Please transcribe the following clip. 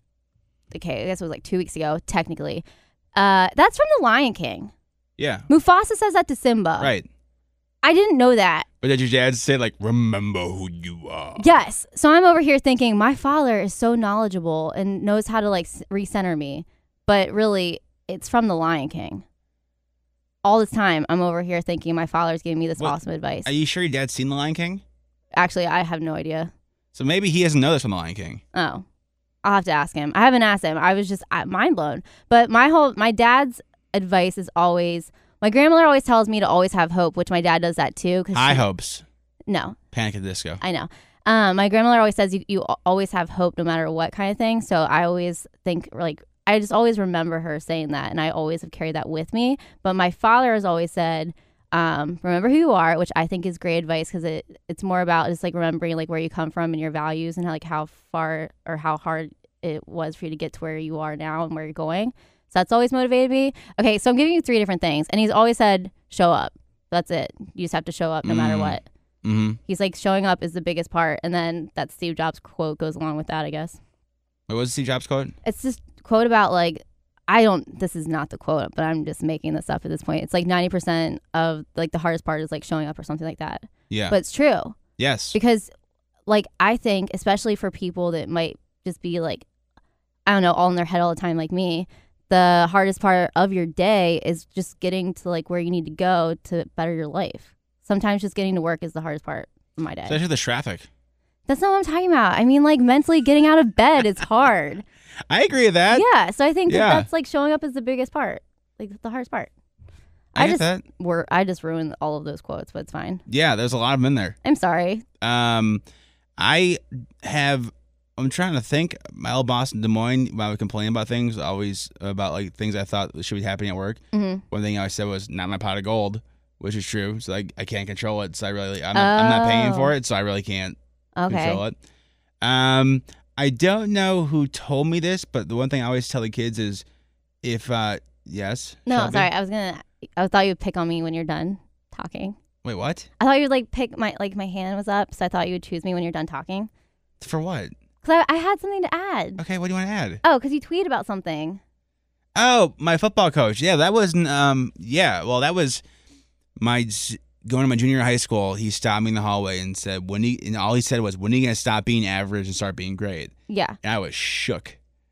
okay, I guess it was like 2 weeks ago technically. Uh that's from The Lion King. Yeah. Mufasa says that to Simba. Right. I didn't know that. But did your dad say like, "Remember who you are"? Yes. So I'm over here thinking my father is so knowledgeable and knows how to like s- recenter me, but really it's from The Lion King. All this time I'm over here thinking my father's giving me this What- awesome advice. Are you sure your dad's seen The Lion King? Actually, I have no idea. So maybe he doesn't know this from The Lion King. Oh, I'll have to ask him. I haven't asked him. I was just uh, mind blown. But my whole my dad's advice is always my grandmother always tells me to always have hope, which my dad does that too. Cause High she- hopes. No, Panic at the Disco. I know. Um, my grandmother always says you, you al- always have hope no matter what kind of thing. So I always think like I just always remember her saying that, and I always have carried that with me. But my father has always said, um, "Remember who you are," which I think is great advice because it it's more about just like remembering like where you come from and your values and how, like how far or how hard it was for you to get to where you are now and where you're going. So that's always motivated me. Okay, so I'm giving you three different things, and he's always said, "Show up." That's it. You just have to show up no matter Mm. what. Mm-hmm. He's like showing up is the biggest part, and then that Steve Jobs quote goes along with that. I guess What was Steve Jobs' quote? it's this quote about like I don't. This is not the quote, but I'm just making this up at this point. It's like ninety percent of like the hardest part is like showing up or something like that. Yeah. but it's true Yes. because like I think especially for people that might just be like I don't know all in their head all the time like me. The hardest part of your day is just getting to like where you need to go to better your life. Sometimes just getting to work is the hardest part of my day. Especially the traffic. That's not what I'm talking about. I mean, like mentally getting out of bed is hard. I agree with that. yeah. So I think that Yeah. that's like showing up is the biggest part, like the hardest part. I, get just that. were I just ruined all of those quotes, but it's fine. Yeah, there's a lot of them in there. I'm sorry. Um, I Um, have I'm trying to think. Al Boston Des Moines, when I would complain about things, always about like things I thought should be happening at work. Mhm. One thing I said was not my pot of gold, which is true. So like I can't control it. So I really I'm not, I'm not paying Oh. for it, so I really can't Okay. control it. Um I don't know who told me this, but the one thing I always tell the kids is if uh yes. No, Shelby? sorry. I was gonna. I thought you'd pick on me when you're done talking. Wait, what? I thought you'd like pick my like my hand was up, so I thought you would choose me when you're done talking. For what? Cause I, I had something to add. Okay, what do you want to add? Oh, cause you tweeted about something. Oh, my football coach. Yeah, that wasn't. Um, yeah. Well, that was my z- going to my junior high school. He stopped me in the hallway and said, "When he?" And all he said was, "When are you gonna stop being average and start being great?" Yeah. And I was shook.